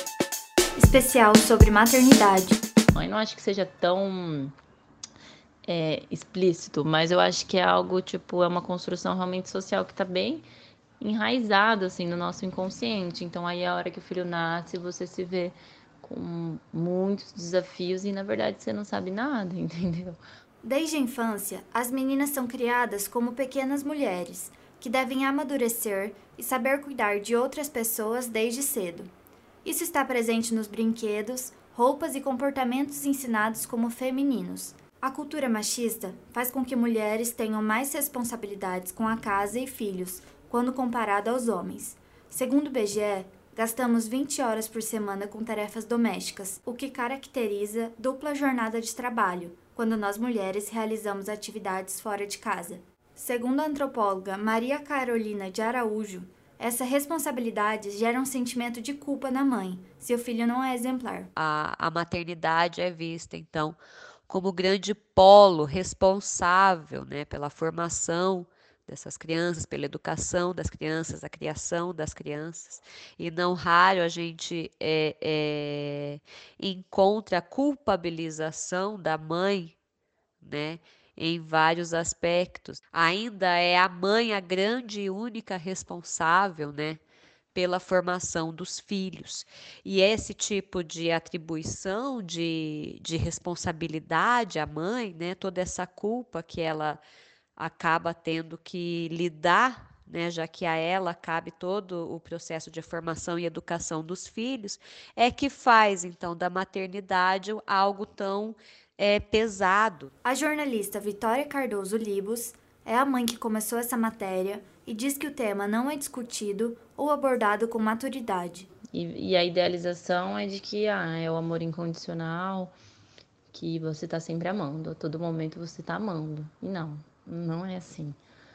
especial sobre maternidade. Eu não acho que seja tão é, explícito, mas eu acho que é algo tipo é uma construção realmente social que está bem enraizado assim no nosso inconsciente. Então aí a hora que o filho nasce, você se vê com muitos desafios e na verdade você não sabe nada, entendeu? Desde a infância, as meninas são criadas como pequenas mulheres que devem amadurecer e saber cuidar de outras pessoas desde cedo. Isso está presente nos brinquedos, roupas e comportamentos ensinados como femininos. A cultura machista faz com que mulheres tenham mais responsabilidades com a casa e filhos quando comparado aos homens. Segundo o BGE, gastamos 20 horas por semana com tarefas domésticas, o que caracteriza dupla jornada de trabalho, quando nós mulheres realizamos atividades fora de casa. Segundo a antropóloga Maria Carolina de Araújo, essa responsabilidade gera um sentimento de culpa na mãe, se o filho não é exemplar. A, a maternidade é vista, então, como grande polo responsável né, pela formação dessas crianças, pela educação das crianças, a criação das crianças. E não raro a gente é, é, encontra a culpabilização da mãe, né? Em vários aspectos. Ainda é a mãe a grande e única responsável, né? pela formação dos filhos. E esse tipo de atribuição de, de responsabilidade à mãe, né, toda essa culpa que ela acaba tendo que lidar, né, já que a ela cabe todo o processo de formação e educação dos filhos, é que faz então da maternidade algo tão é, pesado. A jornalista Vitória Cardoso Libos é a mãe que começou essa matéria e diz que o tema não é discutido ou abordado com maturidade. E, e a idealização é de que ah, é o amor incondicional, que você está sempre amando, a todo momento você está amando. E não, não é assim.